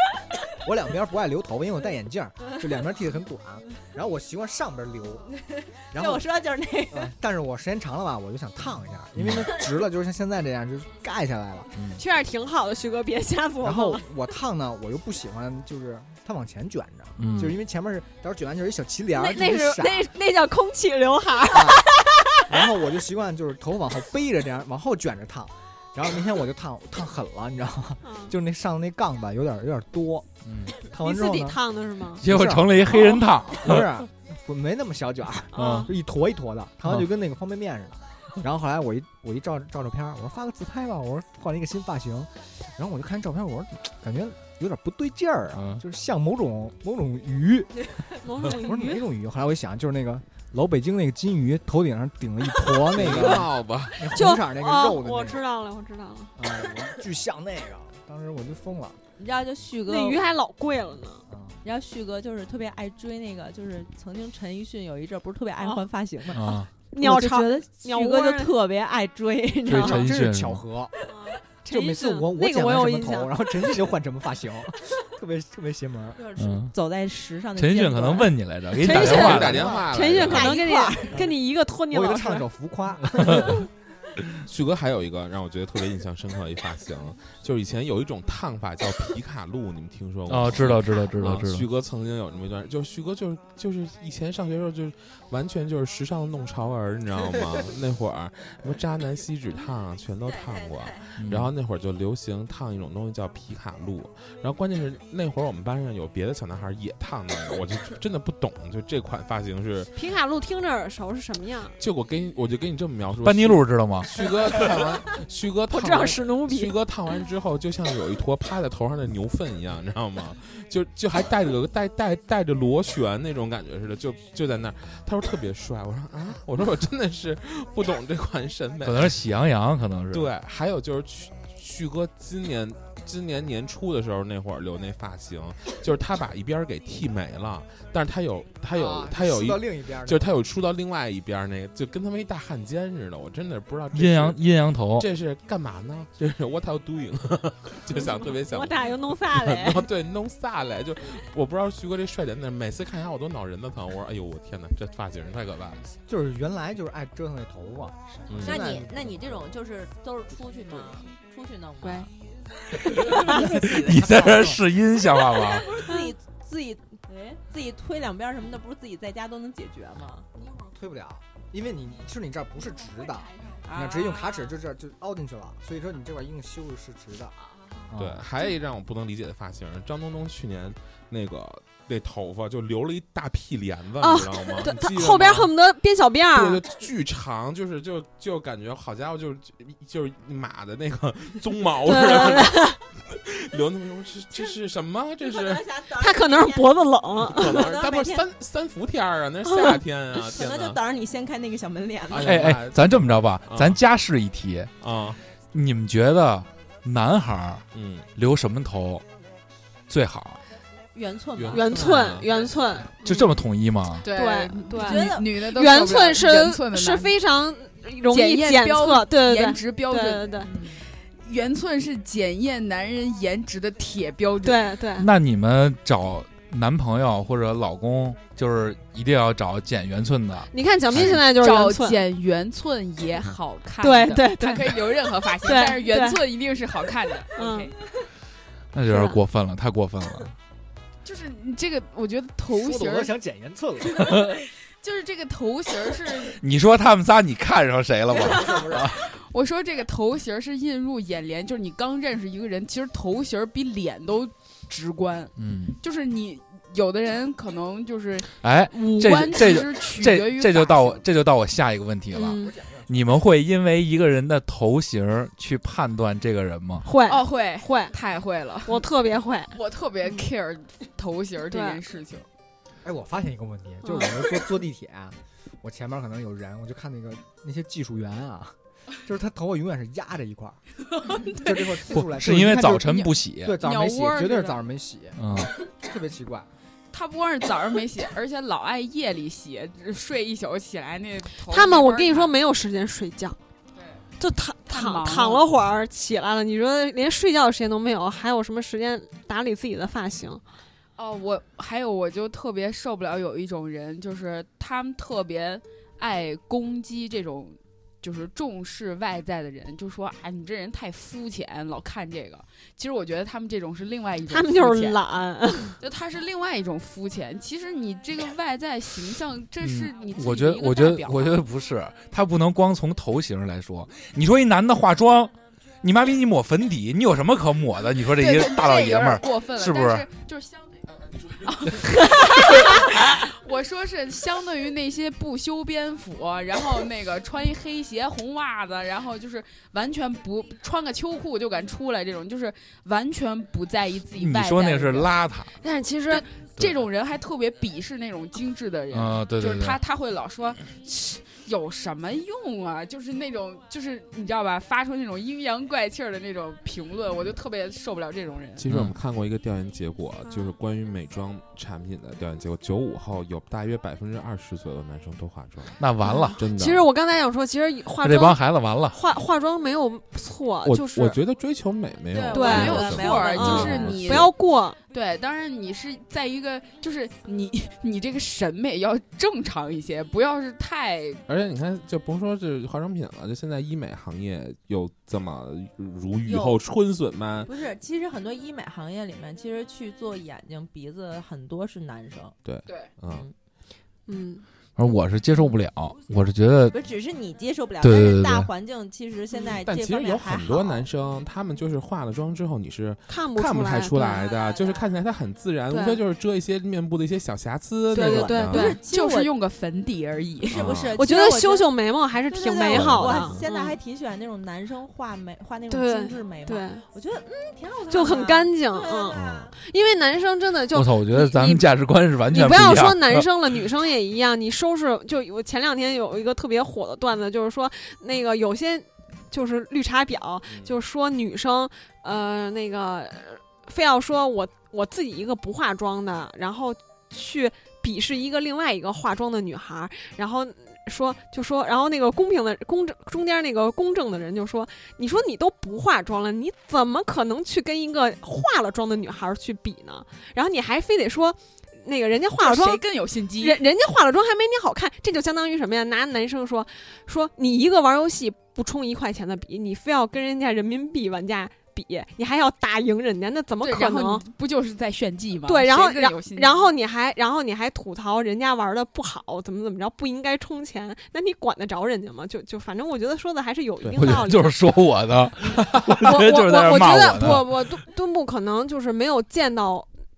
我两边儿不爱留头发，因为我戴眼镜儿，就两边儿剃得很 短，然后我习惯上边儿留，对然后我说的就是那个，嗯但是我时间长了吧，我就想烫一下，因为它直了，就是像现在这样，就是盖下 来了。这样挺好的，徐哥，别吓死我然后了。我烫呢，我又不喜欢，就是它往前卷着，嗯就是因为前面是，到时候卷完就是一小齐帘儿，那特那别是傻那那叫空气刘海， 然后我就习惯就是头发往后背着这样往后卷着烫，然后那天我就烫烫狠了，你知道吗？就是那上那杠吧有点有点多，嗯，烫你 完之自后己呢，烫的是 吗？结果成了一黑人烫，不是嗯不没那么小卷儿，啊，就一坨一坨的，烫完就跟那个方便面似的。嗯 然后后来我一我一照照照片儿，我说发个自拍吧，我说换了一个新发型，然后我就看照片，我说感觉有点不对劲儿啊嗯，就是像某种某种鱼，某我种说哪鱼种鱼？后来我一想，就是那个老北京那个金鱼头顶上顶了一 坨那个闹吧，那就红色儿那个啊肉的我那个知道了，我知道了，啊，巨像那个，当时我就疯了。你知道就旭哥，那鱼还老贵了呢。啊你知道旭哥就是特别爱追那个，就是曾经陈奕迅有一阵儿不是特别爱啊换发型吗？ 啊，鸟我就巢觉得鸟旭哥窝就儿特别爱追，你知追道吗？陈真奕是迅巧合，啊陈就奕每次迅我我那剪个我完有什么印头，象然，后陈奕迅就换什么发型， 特别特别邪门儿。就是嗯走在时尚的陈奕尖迅可能端，问你来着，给你陈打奕迅电话打来着电啊话来着陈奕迅可能俩一跟你块儿 跟你一个托尼我给他老师唱了首《浮夸》，旭哥还有一个让我觉得特别印象深刻的一发型， 就是以前有一种烫发叫皮卡路，你们听说过吗？哦，知道知道知道啊知旭道，哥曾经有那么一段，就是旭哥就是就是以前上学的时候就是完全就是时尚弄潮儿，你知 道吗？那会儿什么渣男锡纸烫啊，全都烫过。嗯 然后那会儿就流行烫一种东西叫皮卡路，然后关键是那会儿我们班上有别的小男孩也烫那个，我就真的不懂，就这款发型是，皮卡路听着耳熟是什么样？就我跟我就跟你这么描述，班尼路知道吗？旭哥烫完， 旭哥我烫知完道史努旭比，哥烫完之后，就像有一坨趴在头上的牛粪一样，你知道吗？就就还带着有个带带带着螺旋那种感觉似的，就就在那儿。他说特别帅，我说啊，我说我真的是不懂这款审美可。能是喜羊羊，可能是，对，还有就是旭旭哥今年今年年初的时候那会儿留那发型，就是他把一边儿给剃没了，但是他有他有、他有啊梳一到。另一边儿就是他有梳到另外一边儿那个，就跟他们一大汉奸似的，我真的不知道这阴阳是阴阳头，这是干嘛呢？ 这是 What are you doing？就 想特别想我，打又弄啥嘞然？后 对弄啥来？就我不知道徐哥这帅点在哪，每次看他我都脑仁子疼。我说哎呦我天哪，这发型太可怕了。就是原来就是爱折腾那头发，嗯那那你你那你这种就是都是出去弄，出去弄乖吗？你在这儿试音像 话吗？不是自己自己哎自己推两边儿什么的，不是自己在家都能解决吗？推不了，因为你是你这儿不是直的，你啊要直接用卡尺就这儿就凹进去了，所以说你这块儿用修是直的。啊嗯对，还有一让我不能理解的发型，张东东去年那个那头发就留了一大屁帘子，啊你知道吗？对你他记得后边吗恨不得编小辫对，儿，就巨长，就是就就感觉好家伙，就是就是马的那个鬃毛似对对对的， 留那么多，这这是什么？ 这是他可能是脖子冷，可能是，能那不每是天三三伏天儿啊，那是夏天啊，可天能就哪！等着你先开那个小门脸吧。哎哎，咱这么着吧，啊咱家事一提，啊，你们觉得男孩儿嗯，留什么头最好？圆寸圆吧，圆啊嗯寸圆寸，就这么统一吗？对对觉对，得女的都圆受不了寸是圆寸的是男的非常容易检验检标测，对对对颜值标对准，嗯对对圆寸是检验男人颜值的铁标准。对对，那你们找男朋友或者老公，就是一定要找剪圆寸的。你看蒋斌现在就是圆找寸，剪圆寸也好看的，对对它对，可以留任何发型，对嗯但是圆寸一定是好看的。对 OK，那有点过分了，太过分了。就是你这个，我觉得头说型的儿我都想剪圆寸了， 就是这个头型儿是，你说他们仨，你看上谁了吧？是不是？我说这个头型儿是映入眼帘，就是你刚认识一个人，其实头型儿比脸都直观，嗯，就是你有的人可能就是哎五，这官这其就实取决这于这发就到我这就到我下一个问题了。嗯你们会因为一个人的头型去判断这个人吗？会哦会会太会了，嗯我特别会，我特别 care 头型儿这对件事情。哎，我发现一个问题，就是我们坐坐地铁啊，我前面可能有人，我就看那个那些技术员啊，就是他头发永远是压着一块儿，就这块儿凸出来，就不是因为一看就是早晨不洗对，早上没洗鸟窝儿，绝对是似的早上没洗，嗯，特别奇怪。他不光是早上没洗，而且老爱夜里洗，睡一宿起来那头他们没我法跟你说没有时间睡觉，就躺太躺忙了躺了会儿起来了，你说连睡觉的时间都没有，还有什么时间打理自己的发型？哦，我还有我就特别受不了有一种人，就是他们特别爱攻击这种，就是重视外在的人，就说啊你这人太肤浅，老看这个。其实我觉得他们这种是另外一种肤他浅，们就是懒就他是另外一种肤浅。其实你这个外在形象，这是 你自己嗯我觉的得一，个我觉代得，表啊我觉得不是，他不能光从头型来说。你说一男的化妆，你妈逼你抹粉底，你有什么可抹的？你说这对一对大老这有爷们儿点过分了，是不但是是？就是相对， 呃你说我说是相对于那些不修边幅，然后那个穿一黑鞋、红袜子，然后就是完全不穿个秋裤就敢出来这种，就是完全不在意自己你外说在那的是人邋遢，但是其实这种人还特别鄙视那种精致的人，啊对对就对是他他会老说。有什么用啊？就是那种，就是你知道吧，发出那种阴阳怪气儿的那种评论，我就特别受不了这种人。其实我们看过一个调研结果，就是关于美妆产品的调研结果，九五后有大约百分之二十左右的男生都化妆。那完了真的。 其实我刚才想说，其实化嗯妆那这帮孩子完了。化化妆没有错，我就是我觉得追求美没有对没有什么错儿，嗯就是你不要过。对，当然你是在一个，就是你你这个审美要正常一些，不要是太而且你看，就甭说是化妆品了，就现在医美行业有这么如雨后春笋嗯般不，是，其实很多医美行业里面，其实去做眼睛、鼻子很多是男生。对对，嗯嗯，而我是接受不了，我是觉得不是，只是你接受不了，对但对是对大对环境其实现在但这其方实有面还很好。多男生，他们就是化了妆之后，你是看不不出来太出来的，就是看起来他很自然，对无非就是遮一些面部的一些小瑕疵那对种对的。对对，就是用个粉底而已。是不是我其觉实得我觉修得修眉毛还是对挺对美我好我的。嗯现在还挺喜欢那种男生画眉，画那种对精致眉毛。对我觉得嗯挺好看的，就很干净，对嗯，因为男生真的就我操，我觉得咱们价值观是完你全不一样。要说 男生了，女生也一样。你收拾就我前两天有一个特别火的段子，就是说那个有些就是绿茶婊，就说女生呃那个呃非要说我我自己一个不化妆的，然后去鄙视一个另外一个化妆的女孩儿，然后。说就说，然后那个公平的公正中间那个公正的人就说：“你说你都不化妆了，你怎么可能去跟一个化了妆的女孩儿去比呢？然后你还非得说那个人家化了妆谁更有心机？人人家化了妆还没你好看，这就相当于什么呀？拿男生说说你一个玩游戏不充一块钱的比，你非要跟人家人民币玩家比，你还要打赢人家，那怎么对可然后能你？不就是在炫技吗？对，然后谁更然有心机然后你还然后你还吐槽人家玩的不好，怎么怎么着，不应该充钱，那你管得着人家吗？就就反正我觉得说的还是有一定我觉道得理。 就是说我的，我我觉 得就是我在这我骂觉我得我呢。我敦敦布可能就是没有见到